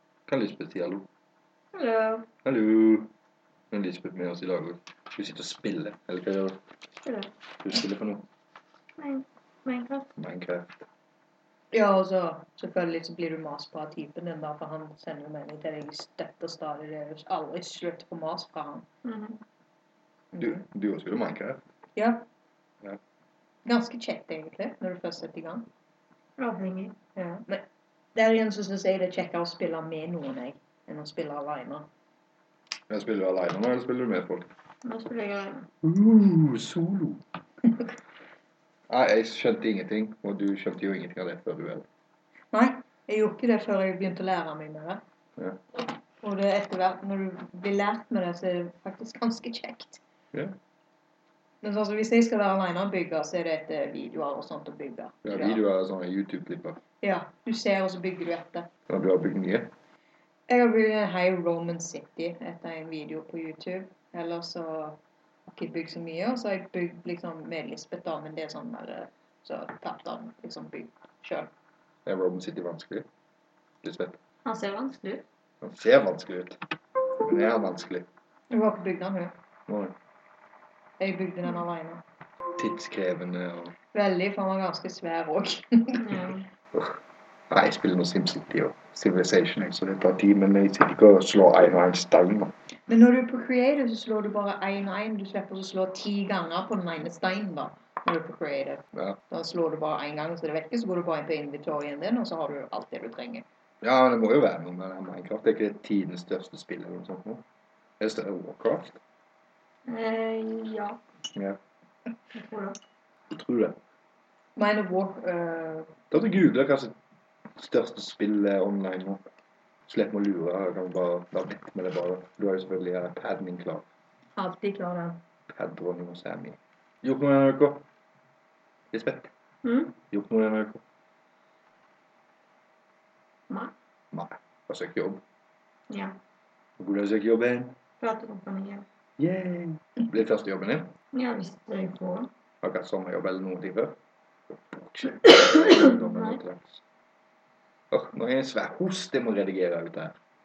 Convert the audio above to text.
Kan Lisbeth si hallo? Hallo. Hallo! Nå er Lisbeth med oss i dag òg. Hun sitter og spiller. Eller hva gjør hun? Hallo. Hun spiller for noe. Min- Minecraft. Minecraft. Ja, og så selvfølgelig så blir du mast på av typen din, da, for han sender jo melding til deg støtt og stadig. Det er jo aldri slutt på mas fra han. Mhm. Du, du også spiller Minecraft? Ja. Ja. Ganske kjekt, egentlig, når du først setter i gang. Avhengig. Ja. Men der igjen så syns jeg det er kjekkere å spille med noen, jeg, enn å spille alene. Jeg spiller du alene nå, eller spiller du med folk? Nå spiller jeg alene. Uh, solo. Nei, jeg skjønte ingenting, og du skjønte jo ingenting av det før du heller. Nei, jeg gjorde ikke det før jeg begynte å lære meg med det. Ja. Og det er etter hvert, når du blir lært med det, så er det faktisk ganske kjekt. Ja. Men sånn som hvis jeg skal være alene og bygge, så er det etter videoer og sånt å bygge. Ja, videoer er sånne YouTube-klipper. Ja, du ser, og så bygger du etter. Ja, du har bygd nye. Jeg har bygd en High Roman City etter en video på YouTube. Ellers så har jeg ikke bygd så mye. Og så har jeg bygd liksom med Lisbeth, da, men det er sånn der eh, Så tapte han liksom bygd sjøl. Er Robin City vanskelig? Lisbeth? Han ser vanskelig ut. Han ser vanskelig ut. Men det er vanskelig. Hun har ikke bygd den, hun. Nå er Jeg bygde den alene. det tidskrevende og Veldig, for han var ganske svær òg. Ja. Nei, jeg spiller nå SimCity og Civilization, jeg, så det tar tid. Men jeg sitter ikke og slår én og én stein. da. men når du er på creative, så slår du bare én og én. Du slipper å slå ti ganger på den ene steinen, da. Når du er på creative. Ja. Da slår du bare én gang, så er det vekke. Så går du bare inn på inventorien din, og så har du alt det du trenger. ja, det må jo være noe med det her Minecraft. Det er ikke tidenes største spill eller noe sånt nå. Det er større enn Warcraft. Eh, ja. Ja. Jeg tror det. Jeg tror det. Mine of War eh, Da må du google hva som er største spill er online nå. Slipp å lure. Jeg kan bare la vett med det bare. Du har jo selvfølgelig eh, paden din klar. Alltid klar den. Padron og Sammy. Gjort noe i NRK? Lisbeth? Mm? Gjort noe i NRK? Nei. Nei. Bare søkt jobb. Ja. Hvor burde jeg søke jobb igjen? Platekompaniet. Yay! Blir første jobben din? Ja, hvis jeg får den. Har ikke hatt sommerjobb eller noen ting før? Nei. Åh, nå er jeg en svær host jeg må redigere ut her.